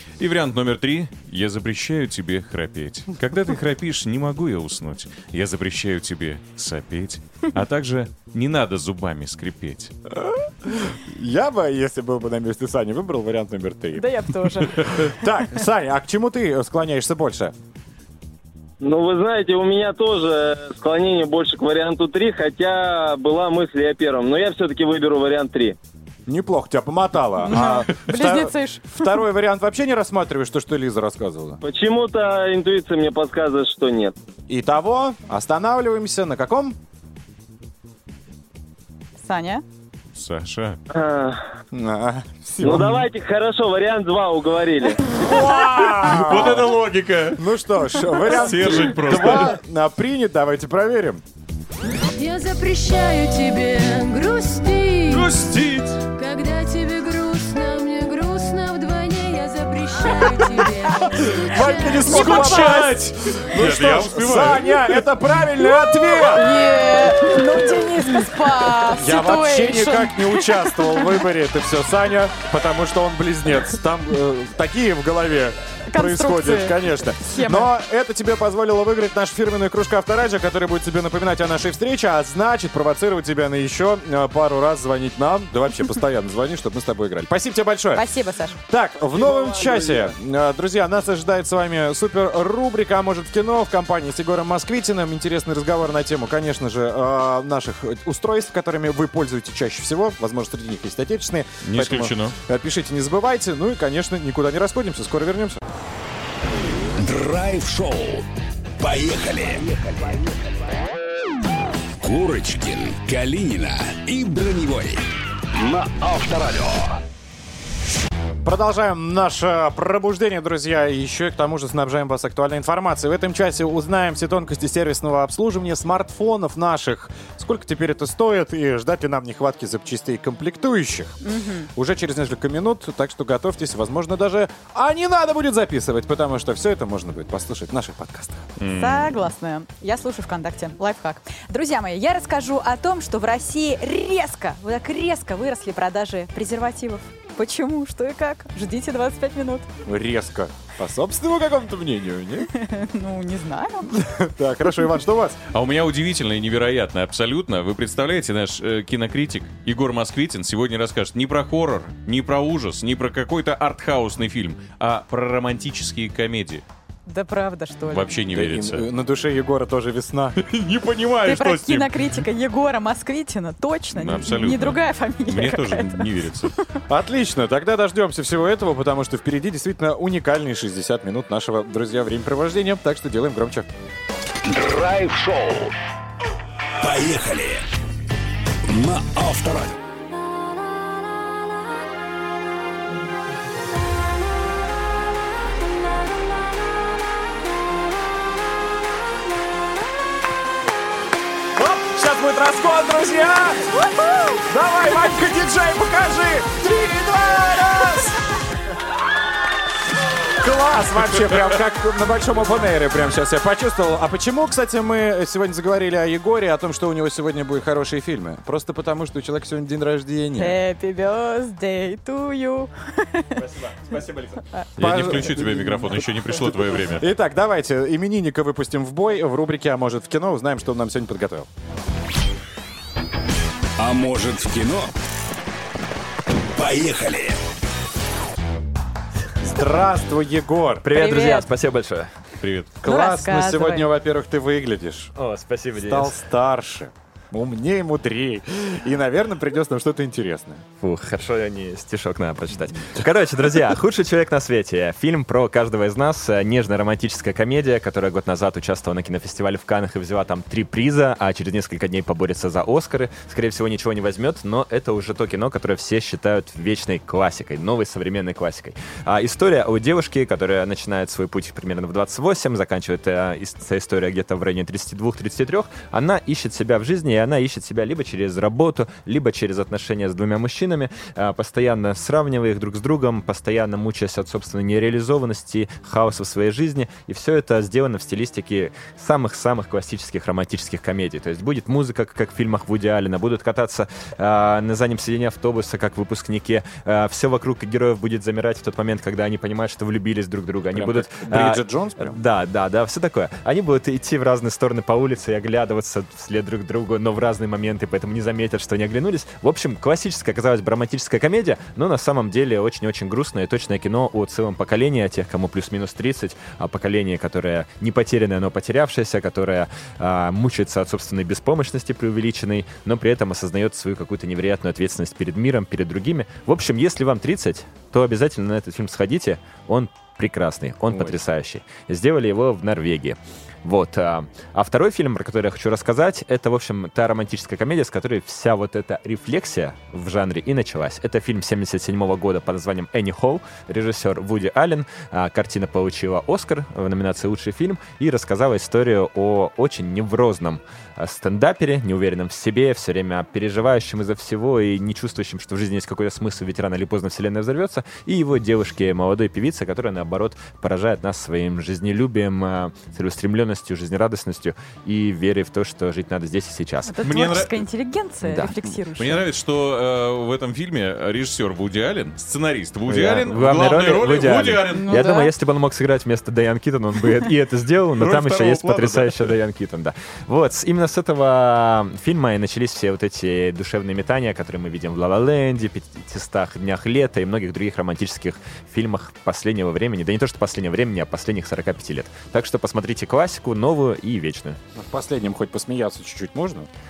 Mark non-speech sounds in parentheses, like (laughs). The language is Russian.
И вариант номер три. Я запрещаю тебе храпеть. Когда ты храпишь, не могу я уснуть. Я запрещаю тебе сопеть. А также не надо зубами скрипеть. Я бы, если был бы на месте Сани, выбрал вариант номер три. Да я бы тоже. Так, Саня, а к чему ты склоняешься больше? Ну, вы знаете, у меня тоже склонение больше к варианту 3, хотя была мысль и о первом. Но я все-таки выберу вариант 3. Неплохо тебя помотало. А Близнецы ж. Второй вариант вообще не рассматриваешь, то, что Лиза рассказывала? Почему-то интуиция мне подсказывает, что нет. Итого, останавливаемся на каком? Саня? Саша. А, А, всё. Ну, давайте, хорошо, вариант 2 уговорили. Вот это логика. Ну что ж, вариант Сержень просто. два а, принят, давайте проверим. Я запрещаю тебе грустить. Грустить. Когда тебе Валька не смог Скучать. Ну Нет, что я ж, успеваю. Саня, это правильный ответ! Ну, Дениска спас. Я вообще никак не участвовал в выборе. Это все Саня, потому что он близнец. Там э, такие в голове Происходят, конечно. Схемы. Но это тебе позволило выиграть нашу фирменную кружку Авторадио, которая будет тебе напоминать о нашей встрече, а значит провоцировать тебя на еще э, пару раз звонить нам. Да вообще постоянно звони, чтобы мы с тобой играли. Спасибо тебе большое. Спасибо, Саш. Так, в новом часе, э, друзья, нас ожидает с вами супер рубрика «А может в кино» в компании с Егором Москвитиным. Интересный разговор на тему, конечно же, э, наших устройств, которыми вы пользуетесь чаще всего. Возможно, среди них есть отечественные. Не исключено. Пишите, не забывайте. Ну и, конечно, никуда не расходимся. Скоро вернемся. Драйв-шоу. Поехали! Курочкин, Калинина и Броневой. На Авторадио. Продолжаем наше пробуждение, друзья. И еще и к тому же снабжаем вас актуальной информацией. В этом часе узнаем все тонкости сервисного обслуживания смартфонов наших. Сколько теперь это стоит и ждать ли нам нехватки запчастей и комплектующих. Уже через несколько минут, так что готовьтесь. Возможно, даже а не надо будет записывать, потому что все это можно будет послушать в наших подкастах. Согласна. Я слушаю ВКонтакте. Лайфхак. Друзья мои, я расскажу о том, что в России резко, вот так резко выросли продажи презервативов. Почему, что и как? Ждите 25 минут. Резко. По собственному какому-то мнению, не? (laughs) Ну, не знаю. (laughs) Так, хорошо, Иван, что у вас? А у меня удивительно и невероятно, абсолютно. Вы представляете, наш э, кинокритик Егор Москвитин сегодня расскажет не про хоррор, не про ужас, не про какой-то артхаусный фильм, а про романтические комедии. Да правда, что ли? Вообще не верится. на душе Егора тоже весна. (laughs) Не понимаю, Ты про кинокритика Егора Москвитина, точно? Не- Абсолютно. Не другая фамилия Мне тоже не верится. (laughs) Отлично, тогда дождемся всего этого, потому что впереди действительно уникальные 60 минут нашего, друзья, времяпровождения, так что делаем громче. Драйв-шоу. Поехали. На Авторадио. Будет расход, друзья! Давай, Ванька, диджей, покажи! Три, два, раз! Класс вообще, прям как на большом open прям сейчас я почувствовал. А почему, кстати, мы сегодня заговорили о Егоре, о том, что у него сегодня будут хорошие фильмы? Просто потому, что у человека сегодня день рождения. Happy birthday to you. Спасибо, Александр. Я не включу тебе микрофон, еще не пришло твое время. Итак, давайте именинника выпустим в бой в рубрике «А может в кино?» Узнаем, что он нам сегодня подготовил. А может в кино? Поехали. Здравствуй, Егор! Привет, Привет. друзья, спасибо большое. Привет. Классно рассказывай. сегодня, во-первых, ты выглядишь. О, спасибо, Стал Денис. старше, умнее, мудрее. И, наверное, придется нам что-то интересное. Фух, хорошо, не стишок надо прочитать. Короче, друзья, «Худший человек на свете». Фильм про каждого из нас. Нежная романтическая комедия, которая год назад участвовала на кинофестивале в Каннах и взяла там три приза, а через несколько дней поборется за Оскары. Скорее всего, ничего не возьмет, но это уже то кино, которое все считают вечной классикой, новой современной классикой. А история о девушке, которая начинает свой путь примерно в 28, заканчивает эта история где-то в районе 32-33, она ищет себя в жизни, она ищет себя либо через работу, либо через отношения с двумя мужчинами, а, постоянно сравнивая их друг с другом, постоянно мучаясь от собственной нереализованности, хаоса в своей жизни. И все это сделано в стилистике самых-самых классических романтических комедий. То есть будет музыка, как в фильмах Вуди Аллена, будут кататься а, на заднем сиденье автобуса, как выпускники. все вокруг героев будет замирать в тот момент, когда они понимают, что влюбились друг в друга. Они Прям будут... а, Бриджит Джонс прям? да, да, да, все такое. Они будут идти в разные стороны по улице и оглядываться вслед друг другу, но в разные моменты, поэтому не заметят, что они оглянулись. В общем, классическая, казалось бы, романтическая комедия, но на самом деле очень-очень грустное точное кино о целом поколении, о тех, кому плюс-минус 30, о поколении, которое не потерянное, но потерявшееся, которое а, мучается от собственной беспомощности преувеличенной, но при этом осознает свою какую-то невероятную ответственность перед миром, перед другими. В общем, если вам 30, то обязательно на этот фильм сходите. Он прекрасный, он Ой. потрясающий. Сделали его в Норвегии. Вот. А, а второй фильм, про который я хочу рассказать, это, в общем, та романтическая комедия, с которой вся вот эта рефлексия в жанре и началась. Это фильм 77 года под названием «Энни Холл», режиссер Вуди Аллен. А, картина получила «Оскар» в номинации «Лучший фильм» и рассказала историю о очень неврозном а, стендапере, неуверенном в себе, все время переживающем из-за всего и не чувствующем, что в жизни есть какой-то смысл, ведь рано или поздно вселенная взорвется, и его девушке, молодой певице, которая, наоборот, поражает нас своим жизнелюбием, а, целеустремленностью, жизнерадостностью и верой в то, что жить надо здесь и сейчас. Это Мне творческая интеллигенция, Да. рефлексирующая. Мне нравится, что э, в этом фильме режиссер Вуди Аллен, сценарист Вуди Да, Аллен, в главной роли Вуди Аллен. Аллен. Ну Я да. думаю, если бы он мог сыграть вместо Дайан Китон, он бы и это сделал, но там еще есть потрясающая Дайан Китон, да. Вот, именно с этого фильма и начались все вот эти душевные метания, которые мы видим в «Ла Ла Ленде», «500 днях лета» и многих других романтических фильмах последнего времени. Да не то, что последнего времени, а последних 45 лет. Так что посмотрите классику, новую и вечную. В последнем хоть посмеяться чуть-чуть можно?